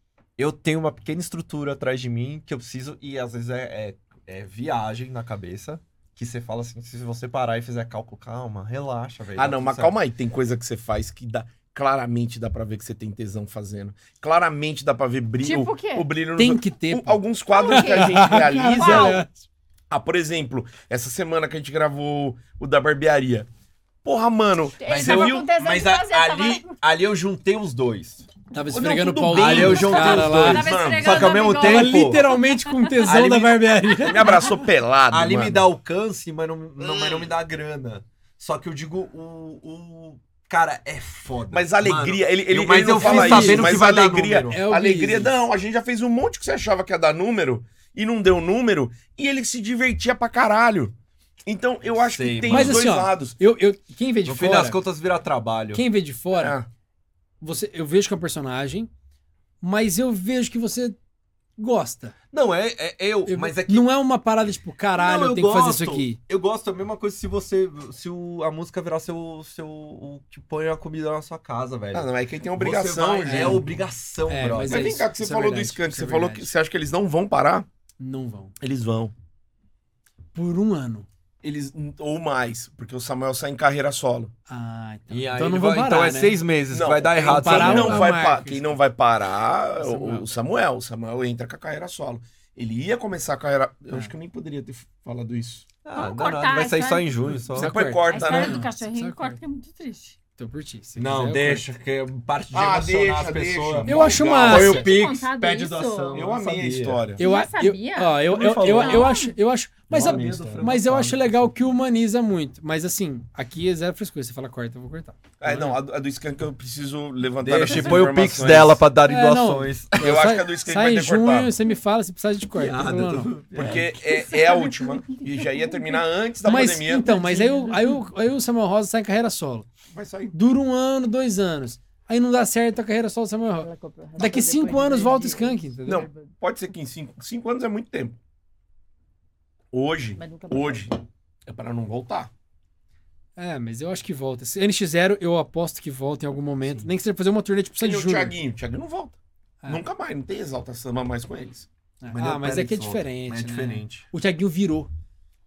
eu tenho uma pequena estrutura atrás de mim que eu preciso, e às vezes é, é- é viagem na cabeça, que você fala assim, se você parar e fizer cálculo, calma, relaxa, velho. Ah, dá não, tudo mas certo. calma aí. Tem coisa que você faz que dá. Claramente dá pra ver que você tem tesão fazendo. Claramente dá pra ver brilho. Tipo o quê? o brilho nos Tem olhos. que ter. Um- alguns quadros que a gente Qual? realiza. Ah, por exemplo, essa semana que a gente gravou o da barbearia. Porra, mano. Ele Mas, tava eu, com tesão mas de a- fazer, tava- ali, ali eu juntei os dois. Tava Não, esfregando o tudo pau bem. ali, Ali eu os juntei cara os lá. dois. Tava esfregando Só que ao o mesmo amigão. Tava tempo- literalmente com tesão Ali da me- barbearia. Me abraçou pelado. Ali mano. me dá um o alcance, mas não, não, mas não me dá grana. Só que eu digo, o. o- Cara, é foda. Mas a alegria, ele, ele, mas ele não eu fala fiz isso, sabendo mas que vai a dar alegria, número. É o a alegria, business. não, a gente já fez um monte que você achava que ia dar número e não deu número e ele se divertia pra caralho. Então, eu acho Sei, que tem mas os assim, dois ó, lados. Eu, eu, quem vê é de No fim fora, das contas vira trabalho. quem vê de fora, Ah, você, eu vejo que é um personagem, mas eu vejo que você gosta. Não, é, é eu, Eu- mas é que. Não é uma parada tipo, caralho, Não, eu, tenho que fazer isso aqui. Eu gosto, é a mesma coisa se você. Se o- a música virar seu. seu o que põe a comida na sua casa, velho. ah, não, é quem tem Você obrigação, vai- gente. É obrigação, É, brother. mas Mas é vem isso, cá, que você isso é falou verdade, do skunk, isso é você falou verdade. que você acha que eles não vão parar? Não vão. Eles vão. Por um ano. Eles, ou mais, porque o Samuel sai em carreira solo. Ah, então. E aí então não ele vão vai- parar, então é né? seis meses, vai dar quem errado. parar, sabe? Ah, Quem é o não, vai Marcos. pa- quem não vai parar é Samuel. o, o Samuel. O Samuel entra com a carreira solo. Ele ia começar a carreira. Eu É. acho que eu nem poderia ter falado isso. Vamos Ah, não, cortar vai sair essa- só em junho. Só. Essa- Depois A corta, história né? do cachorrinho Só corta que é muito triste. Então por ti. se Não, quiser, eu deixa, que parte de Ah, emocionar deixa, as deixa. pessoas. Eu acho Legal. massa. Põe Você o tinha Pix, contado pede isso? doação. Eu não amei a sabia. história. Eu, Não a- eu, sabia? ó, eu, Não eu, falou. eu, eu Não. acho, eu acho, mas, Não a- amei a história. mas eu acho legal que humaniza muito. Mas assim, aqui é zero frescura. Você fala corta, eu vou cortar. Ah, não, a, do- a do Skank eu preciso levantar Deixa, e essas põe o informações. pix dela pra dar É, não. doações. Eu Sai- acho que a do Skank vai Sai em ter junho, cortado. você me fala se precisar de corte. não tem problema, não. Porque é, é a última. E já ia terminar antes da Mas pandemia. então, mas aí, o- aí, o- aí o Samuel Rosa sai em carreira solo. Vai sair. Dura um ano, dois anos. Aí não dá certo a carreira solo do Samuel Rosa. Ela comprou. Daqui cinco anos volta o Skank, entendeu? Não, pode ser que em cinco, cinco anos é muito tempo. Hoje, Mas nunca mais hoje, é pra não voltar. É, mas eu acho que volta. Se NX0, eu aposto que volta em algum momento. Nem que seja fazer uma turnê tipo Tem 7 de o junho. Thiaguinho. O Thiaguinho não volta. É. Nunca mais. Não tem exalta samba mais com eles. Ah, mas é que é diferente. É né? diferente. O Thiaguinho virou.